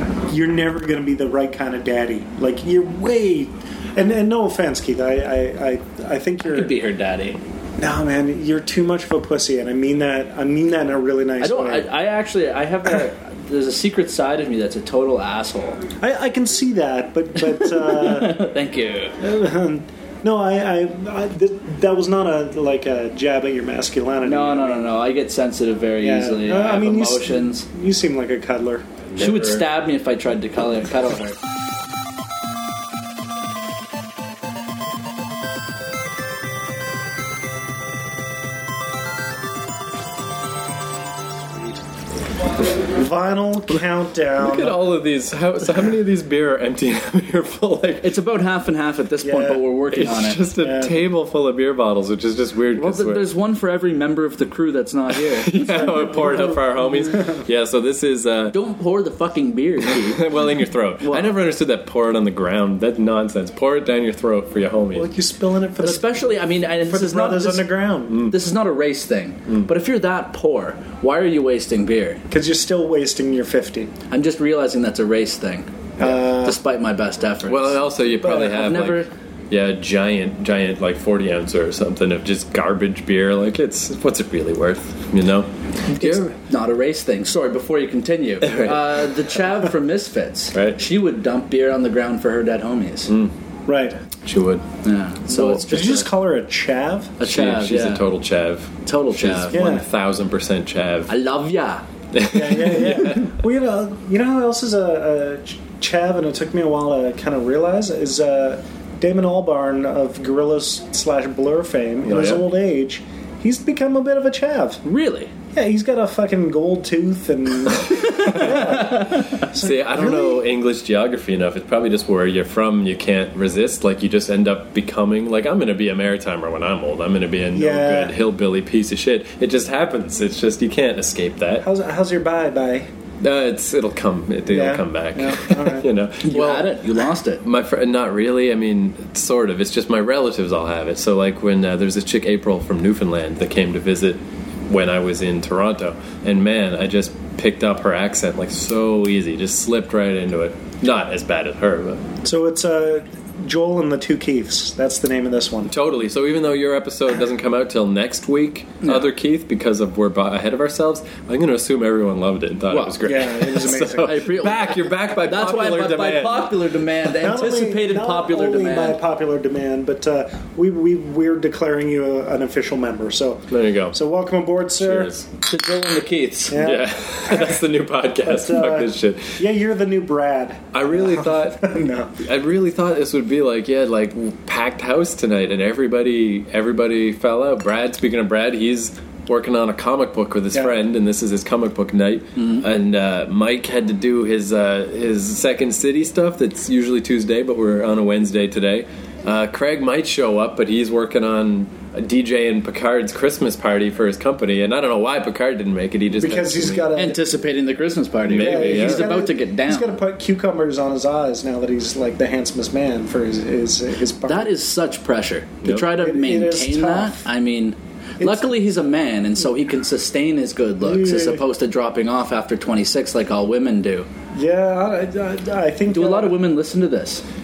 you're never going to be the right kind of daddy. Like you're way, and and no offense, Keith, I I I, I think you're Could be her daddy. no man. You're too much of a pussy, and I mean that. I mean that in a really nice I don't. I, way. I actually. I have a. There's a secret side of me that's a total asshole. I, I, can see that, but but. Uh, Thank you. No, I, I, I th- that was not a like a jab at your masculinity. No, no, no, no. I get sensitive very Yeah. easily. Uh, I, have mean, you s- emotions. You, seem like a cuddler. She would Never- stab me if I tried to cuddle, cuddle her. Vinyl countdown. Look at all of these. How, so how many of these beer are empty? and how many are full? Like It's about half and half at this point, Yeah. but we're working on it's it. just a Yeah. table full of beer bottles, which is just weird. Well, 'cause th- we're- there's one for every member of the crew that's not here. yeah, we're pouring out for our homies. Yeah, so this is uh, Don't pour the fucking beer, dude. well in your throat. I never understood that. Pour it on the ground. That's nonsense. Pour it down your throat for your homie. like you're spilling it for the Especially, I mean, and for this the is not brothers this, Mm. underground this is not a race thing. But if you're that poor, why are you wasting beer? because you're still wasting your fifty. I'm just realizing that's a race thing, despite my best efforts. well, and also you probably I've have never- like yeah, giant, giant like forty ouncer or something of just garbage beer. Like it's what's it really worth? You know. It's not a race thing. Sorry, before you continue, uh, the chav from Misfits, Right. she would dump beer on the ground for her dead homies. Right. She would. Yeah, so it's Did just, you just call her a chav? a She- chav. she's yeah. a total chav. total chav. Yeah. One thousand percent chav. I love ya. Yeah, yeah, yeah. well, you know, you know who else is a, a ch- chav, and it took me a while to kind of realize is uh, Damon Albarn of Gorillaz slash Blur fame in Oh, his yeah? old age. He's become a bit of a chav. Really? Yeah, he's got a fucking gold tooth and See, I don't know English geography enough. It's probably just where you're from. You can't resist. Like you just end up becoming like I'm going to be a maritimer when I'm old. I'm going to be a no Yeah. good hillbilly piece of shit. It just happens. It's just you can't escape that. Uh, how's how's your bye bye? it's it'll come. It, it'll Yeah. come back. Yeah, all right. you know. You had it. You lost it. My friend, not really. I mean, sort of. It's just my relatives all have it. So, like, when uh, there's this chick, April from Newfoundland, that came to visit when I was in Toronto, and man, I just picked up her accent like so easy, just slipped right into it. Not as bad as her, but So it's uh, Joel and the two Keiths. That's the name of this one. totally. So, even though your episode doesn't come out till next week, other Keith, because of we're bu- ahead of ourselves, I'm going to assume everyone loved it and thought Well, it was great. Yeah, it was amazing. I appre- back, you're back by That's why popular by, by demand. popular demand, Not only- anticipated not popular only by demand. popular demand, but uh, we, we we're declaring you a, an official member. So there you go. so welcome aboard, sir. Cheers. to Joel and the Keiths. Yeah. Yeah, that's the new podcast. But, uh, Fuck this shit. Yeah, you're the new Brad. I really thought No, I really thought this would be like yeah, like packed house tonight, and everybody everybody fell out. Brad, speaking of Brad, he's working on a comic book with his Yeah. Mm-hmm. friend, and this is his comic book night. And uh, Mike had to do his uh, his Second City stuff. That's usually Tuesday, but we're on a Wednesday today. Uh, Craig might show up, but he's working on a DJ and Picard's Christmas party for his company, and I don't know why Picard didn't make it. He just because mentioned he's me. got a. Anticipating the Christmas party. Maybe, yeah, he's gotta- about to get down. He's got to put cucumbers on his eyes now that he's like the handsomest man for his his, his part. That is such pressure to Yep. try to It- it is maintain that. tough. I mean, luckily he's a man, and so he can sustain his good looks as Yeah. opposed to dropping off after 26 like all women do. yeah. I, I, I think Do a lot uh, of women listen to this?